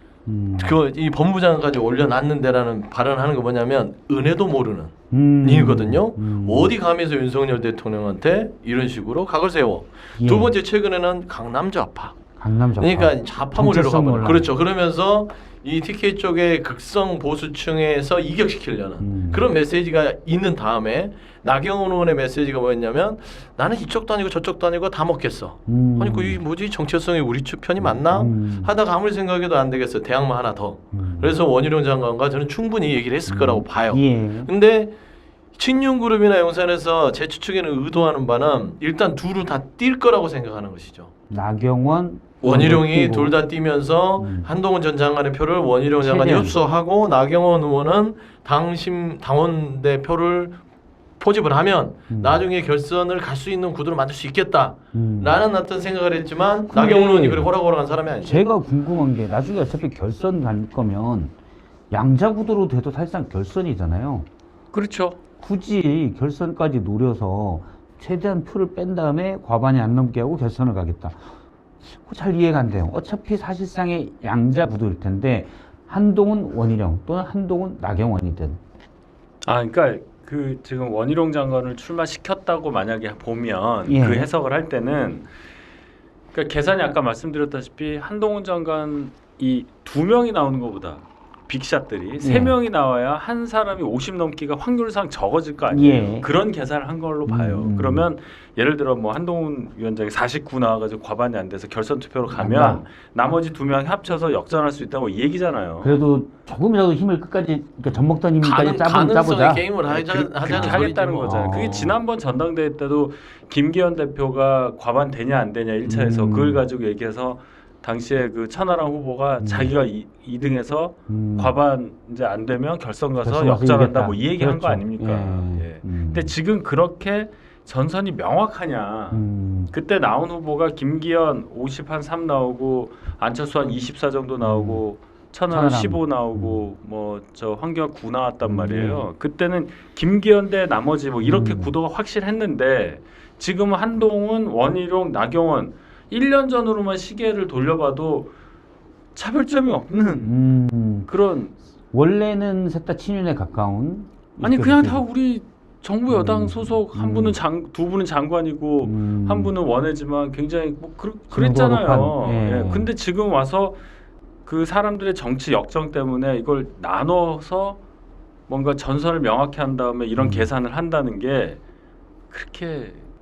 음. 그이 법무장까지 올려놨는데라는 발언하는 거 뭐냐면 은혜도 모르는 음. 이거든요. 음. 어디 감해서 윤석열 대통령한테 이런 식으로 각을 세워. 예. 두 번째 최근에는 강남 좌파. 강남 좌파. 그러니까 좌파몰이로. 논란. 그렇죠. 그러면서 이 TK 쪽의 극성 보수층에서 이격시키려는 음. 그런 메시지가 있는 다음에 나경원 의원의 메시지가 뭐였냐면 나는 이쪽도 아니고 저쪽도 아니고 다 먹겠어. 음. 아니 그이 뭐지 정체성이 우리 측 편이 맞나? 음. 하다가 아무리 생각해도 안 되겠어. 대항만 하나 더. 음. 그래서 원희룡 장관과 저는 충분히 얘기를 했을 거라고 봐요. 예. 근데 친윤그룹이나 용산에서 제 추측에는 의도하는 바는 일단 둘을 다 뛸 거라고 생각하는 것이죠. 나경원 원희룡이 뛰고. 둘다 뛰면서 음. 한동훈 전 장관의 표를 원희룡 장관이 최대한. 흡수하고 나경원 의원은 당심 당원 대 표를 포집을 하면 음. 나중에 결선을 갈 수 있는 구도를 만들 수 있겠다. 음. 라는 어떤 생각을 했지만 근데 나경원 의원이 그렇게 호락호락한 사람이 아니죠. 제가 궁금한 게 나중에 어차피 결선 갈 거면 양자 구도로 돼도 사실상 결선이잖아요. 그렇죠. 굳이 결선까지 노려서 최대한 표를 뺀 다음에 과반이 안 넘게 하고 결선을 가겠다. 잘 이해가 안 돼요. 어차피 사실상의 양자 구도일 텐데 한동훈 원희룡 또는 한동훈 나경원이든 아, 그러니까 그 지금 원희룡 장관을 출마시켰다고 만약에 보면 예. 그 해석을 할 때는 그러니까 계산이 아까 말씀드렸다시피 한동훈 장관 이 두 명이 나오는 것보다 빅샷들이 세 예. 명이 나와야 한 사람이 50 넘기가 확률상 적어질 거 아니에요. 예. 그런 계산을 한 걸로 봐요. 음. 그러면 예를 들어 뭐 한동훈 위원장이 49 나와가지고 과반이 안 돼서 결선 투표로 가면 간다. 나머지 두 명이 합쳐서 역전할 수 있다고 이 얘기잖아요. 그래도 조금이라도 힘을 끝까지 그러니까 젖먹던 힘까지 가능, 짜보, 짜보자. 게임을 하자, 그, 하자는 그렇게 소리지 하겠다는 뭐. 거잖아요. 그게 어. 지난번 전당대회 때도 김기현 대표가 과반 되냐 안 되냐 1차에서 음. 그걸 가지고 얘기해서 당시에 그 천하람 후보가 음. 자기가 이, 2등해서 음. 과반 이제 안 되면 결선 가서 결선 가서 역전한다. 뭐 이 얘기 한 거 그렇죠. 아닙니까? 예. 예. 음. 근데 지금 그렇게 전선이 명확하냐? 음. 그때 나온 후보가 김기현 50한3 나오고 안철수 한 24 정도 나오고 천하람 천하람. 15 나오고 뭐 저 황교안 9 나왔단 음, 말이에요. 그때는 김기현 대 나머지 뭐 이렇게 음. 구도가 확실했는데 지금은 한동훈, 원희룡, 나경원 1년 전으로만 시계를 돌려봐도 차별점이 없는 음. 그런 원래는 셋 다 친윤에 가까운 아니 그냥 다 우리 정부 여당 음. 소속 한 음. 분은 장 두 분은 장관이고 음. 한 분은 원해지만 굉장히 뭐 그, 그랬잖아요. 예. 예. 근데 지금 와서 그 사람들의 정치 역정 때문에 이걸 나눠서 뭔가 전선을 명확히 한 다음에 이런 음. 계산을 한다는 게 그렇게